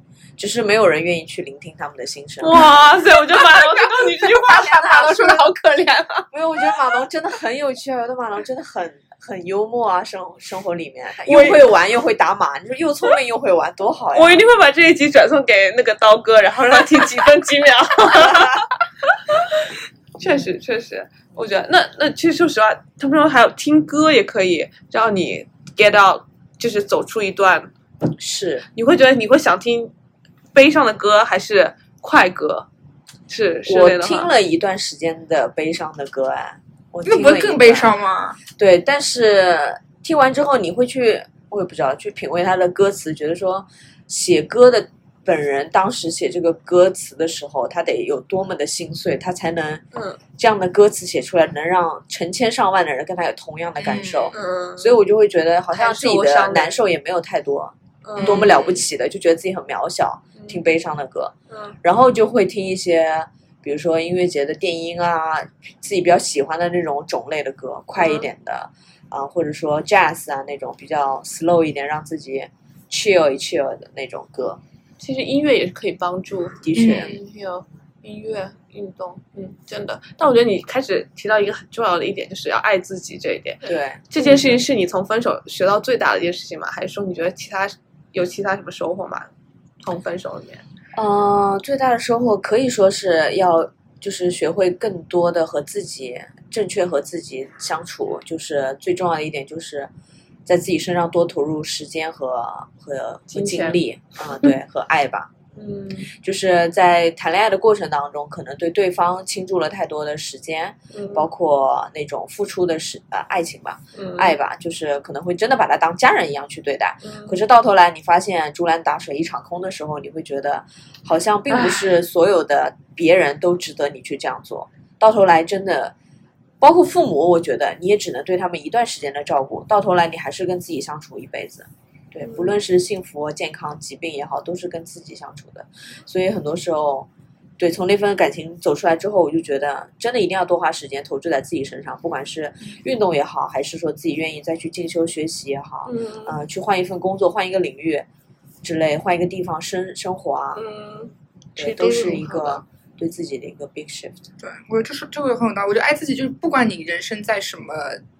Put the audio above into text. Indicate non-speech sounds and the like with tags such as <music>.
只是没有人愿意去聆听他们的心声。哇塞，我觉得马农听到你这句话， <laughs> 马农说的好可哎怜啊！没有，我觉得码农真的很有趣啊，有的码农真的很很幽默啊，生生活里面又我会玩又会打码，你说又聪明又会玩，多好呀！我一定会把这一集转送给那个刀哥，然后让他听几分几秒。 <laughs> 确实，确实，我觉得那那其实说实话，他们说还有听歌也可以让你 get out，就是走出一段。是你会觉得你会想听悲伤的歌还是快歌？是是我类的话听了一段时间的悲伤的歌哎，我那听不了会一更段悲？伤吗？对，但是听完之后你会去，我也不知道去品味他的歌词，觉得说写歌的本人当时写这个歌词的时候，他得有多么的心碎，他才能嗯这样的歌词写出来，能让成千上万的人跟他有同样的感受。嗯，所以我就会觉得好像自己太受伤的了难受也没有太多，以多么了不起的，就觉得自己很渺小，听悲伤的歌，嗯然后就会听一些。比如说音乐节的电音啊，自己比较喜欢的那种种类的歌，快一点的啊、或者说 jazz 啊那种比较 slow 一点，让自己 chill 一 chill 的那种歌，其实音乐也是可以帮助的确，嗯音乐、音乐、运动，嗯，真的。但我觉得你开始提到一个很重要的一点，就是要爱自己这一点。对，这件事情是你从分手学到最大的一件事情吗？还是说你觉得其他有其他什么收获吗？从分手里面，嗯，最大的收获可以说是要就是学会更多的和自己正确和自己相处，就是最重要的一点就是在自己身上多投入时间和和和金精钱力，啊、对，和爱吧。嗯就是在谈恋爱的过程当中，可能对对方倾注了太多的时间，嗯包括那种付出的时呃爱情吧，嗯爱吧，就是可能会真的把他当家人一样去对待。嗯可是到头来，你发现竹篮打水一场空的时候，你会觉得好像并不是所有的别人都值得你去这样做。到头来，真的，包括父母，我觉得你也只能对他们一段时间的照顾，到头来你还是跟自己相处一辈子。对，不论是幸福、健康、疾病也好，都是跟自己相处的。所以很多时候，对从那份感情走出来之后，我就觉得真的一定要多花时间投注在自己身上，不管是运动也好，还是说自己愿意再去进修学习也好，嗯呃，去换一份工作、换一个领域之类，换一个地方生生活啊，嗯，对，这都都是是一很好的个对自己的一个 big shift。对，我觉得这是这个很有道理。我觉得爱自己就是不管你人生在什么